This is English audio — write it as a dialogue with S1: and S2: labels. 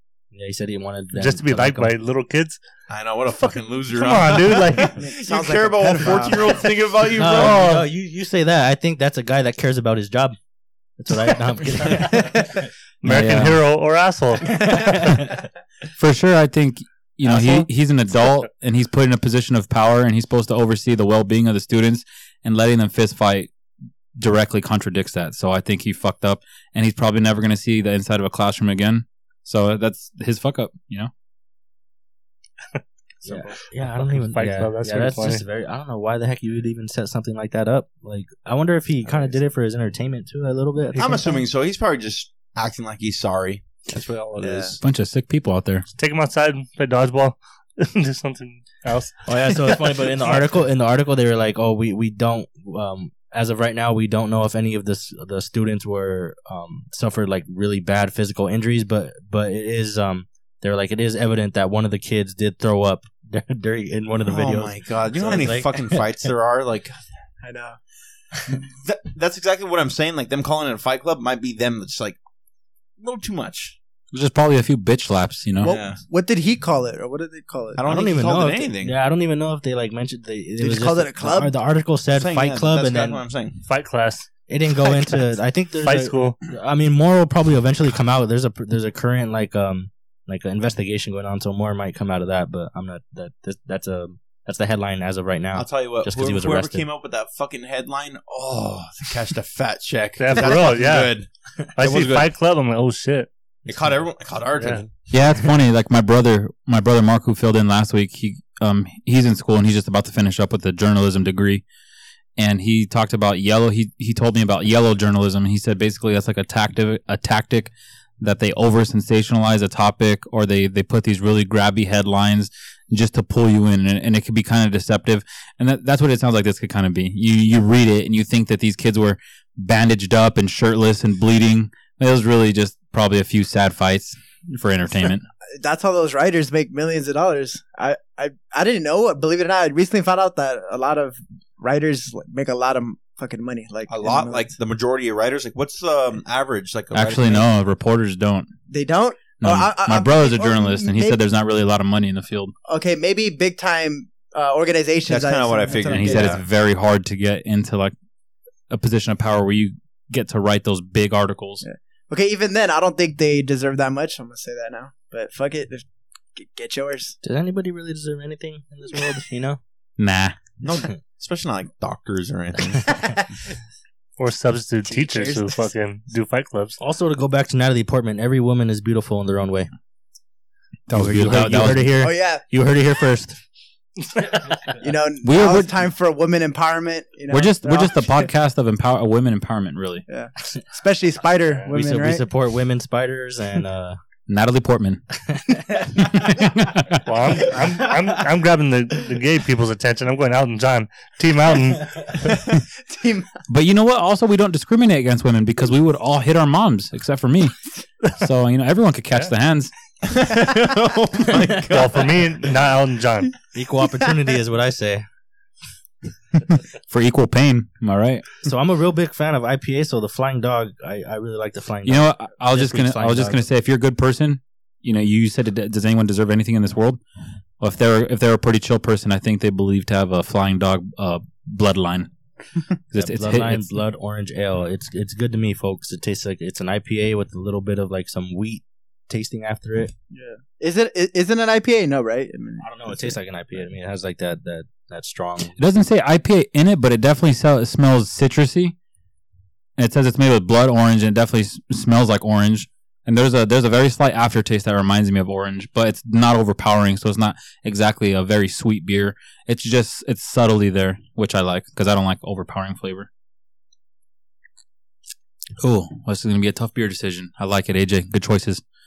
S1: Yeah, he said he wanted them
S2: just to be
S1: like
S2: liked by
S1: him.
S2: little kids.
S3: I know what a fucking loser.
S2: Come
S3: huh?
S2: on, dude. Like,
S3: you
S4: Sounds
S3: care
S4: like a
S3: about what a
S4: pedophile.
S3: 14 year old thinking about you, bro?
S2: Oh,
S1: No, no, you you say that. I think that's a guy that cares about his job. That's what I. No, I'm kidding.
S2: American
S5: Yeah.
S2: hero or asshole.
S5: For sure, I think you know he,
S2: Asshole?
S5: he's an adult and he's put in a position of power and he's supposed to oversee the well being of the students and letting them fist fight directly contradicts that. So I think he fucked up and he's probably never going to see the inside of a classroom again. So that's his fuck up, you know.
S1: yeah, I don't even.
S2: Fight
S1: yeah,
S2: Club, that's
S1: yeah,
S2: really
S1: that's
S2: funny.
S1: just very. I don't know why the heck you would even set something like that up. Like, I wonder if he kind of did it for his entertainment too, a little bit.
S3: I'm assuming so. He's probably just acting like he's sorry. That's what all it is.
S4: Yeah.
S5: Bunch of sick people out there.
S2: Take him outside, play dodgeball, do something else.
S1: Oh yeah, so it's funny. But in the article, in the article, they were like, "Oh, we we don't." Um, as of right now, we don't know if any of the s- the students were um, suffered like really bad physical injuries, but but it is um they're like it is evident that one of the kids did throw up during in one of the videos.
S3: Oh my god! You know
S1: So
S3: how many
S1: it's like-
S3: fucking fights there are? Like,
S4: I know.
S3: that, that's exactly what I'm saying. Like them calling it a fight club might be them just like a little too much.
S5: There's just probably a few bitch slaps, you know.
S4: What,
S3: Yeah.
S4: what did he call it, or what did they call it?
S3: I don't, think even
S1: know
S3: called it
S1: if they-
S3: anything.
S1: yeah, I don't even know if they like mentioned they. It
S4: They just called it a club?
S1: The, the article
S3: I'm
S1: said
S3: saying,
S1: Fight
S3: yeah,
S1: Club,
S3: that's
S1: and
S3: exactly
S1: then
S3: what I'm saying.
S2: Fight class,
S1: it didn't go
S2: Fight
S1: into.
S2: class.
S1: I think there's.
S2: fight
S1: a-
S2: school.
S1: I mean, more will probably eventually come out. There's a there's a current like um like an investigation going on, so more might come out of that. But I'm not that that- that's a that's the headline as of right now.
S3: I'll tell you what.
S1: Just 'cause
S3: whoever,
S1: he was
S3: whoever
S1: arrested.
S3: came up with that fucking headline, oh, they cashed a fat check.
S2: Yeah, for real,
S3: fucking
S2: yeah.
S3: good.
S2: I
S3: It was
S2: see
S3: good.
S2: Fight Club. I'm like, oh shit.
S3: It caught everyone. It caught our attention.
S5: Yeah, it's funny. Like my brother, my brother Mark, who filled in last week, he um he's in school and he's just about to finish up with a journalism degree, and he talked about yellow. He he told me about yellow journalism, and he said basically that's like a tactic a tactic that they over sensationalize a topic or they they put these really grabby headlines just to pull you in, and, and it could be kind of deceptive. And that, that's what it sounds like. This could kind of be you you read it and you think that these kids were bandaged up and shirtless and bleeding. It was really just probably a few sad fights for entertainment.
S4: That's how those writers make millions of dollars. I, I, I didn't know. Believe it or not, I recently found out that a lot of writers like, make a lot of fucking money. Like
S3: A
S4: in
S3: lot,
S4: millions.
S3: like the majority of writers. Like, what's um average? Like, a writer-
S5: Actually, no, reporters don't.
S4: they don't.
S5: No,
S4: Oh, I- I-
S5: my
S4: I'm
S5: brother's a
S4: thinking- or
S5: journalist, and he
S4: maybe-
S5: said there's not really a lot of money in the field,
S4: Okay, maybe big time uh, organizations.
S3: That's kinda what I
S4: that's
S3: figured.
S5: and
S4: I'm
S5: he
S3: Yeah.
S5: said
S4: getting
S5: it's very hard to get into like a position of power where you get to write those big articles.
S4: at. okay, even then, I don't think they deserve that much. I'm gonna say that now, but fuck it, If- g- get yours.
S1: Does anybody really deserve anything in this world? You know,
S5: Nah,
S3: no, especially not like doctors or anything.
S4: Oh,
S2: Or substitute teachers who
S4: Teachers.
S2: fucking do fight clubs.
S1: Also, to go back to Natalie Portman, every woman is beautiful in their own way.
S5: that was
S1: You
S5: beautiful.
S1: heard,
S5: That,
S1: you
S5: was-
S1: heard it here.
S4: oh yeah,
S1: You heard it here first.
S4: you know,
S5: We-
S4: now
S5: we're-
S4: it's time for women empowerment. You know,
S5: we're just
S4: They're
S5: we're
S4: all-
S5: just the podcast of empower women empowerment, really.
S4: especially spider
S2: We
S1: we,
S4: women,
S1: su- we
S4: right?
S1: support women spiders and uh,
S5: Natalie Portman.
S2: Well, I'm, I'm, I'm, I'm grabbing the, the gay people's attention. I'm going out and John, Team Alton.
S4: Team-
S5: but you know what? Also, we don't discriminate against women because we would all hit our moms except for me. so you know, everyone could catch
S2: Yeah.
S5: the hands.
S2: well, for me, not Alton John.
S1: equal opportunity is what I say.
S5: for equal pain. Am I right?
S1: So I'm a real big fan of IPA. So the Flying Dog, I, I really like the Flying
S5: You
S1: Dog.
S5: know, what? I, I was just
S1: Jeffrey
S5: gonna, I was just
S1: Feinstein.
S5: gonna say, if you're a good person, you know, you said, "D- does anyone deserve anything in this world? Well, if they're if they're a pretty chill person, I think they believe to have a flying dog uh, bloodline. 'Cause it's,
S1: That
S5: it's, hit-
S1: Bloodline
S5: it's-
S1: Blood Orange Ale. It's it's good to me, folks. It tastes like it's an IPA with a little bit of like some wheat tasting after it.
S4: Is it i- isn't an IPA? No, right? I mean,
S1: I don't know. It tastes like an IPA to me. It has like that that that strong.
S5: it doesn't say IPA in it, but it definitely sell, it smells citrusy, and it says it's made with blood orange, and it definitely s- smells like orange. And there's a there's a very slight aftertaste that reminds me of orange, but it's not overpowering, so it's not exactly a very sweet beer. It's just it's subtly there, which I like because I don't like overpowering flavor. Cool. Well, this is gonna be a tough beer decision. I like it, AJ. Good choices.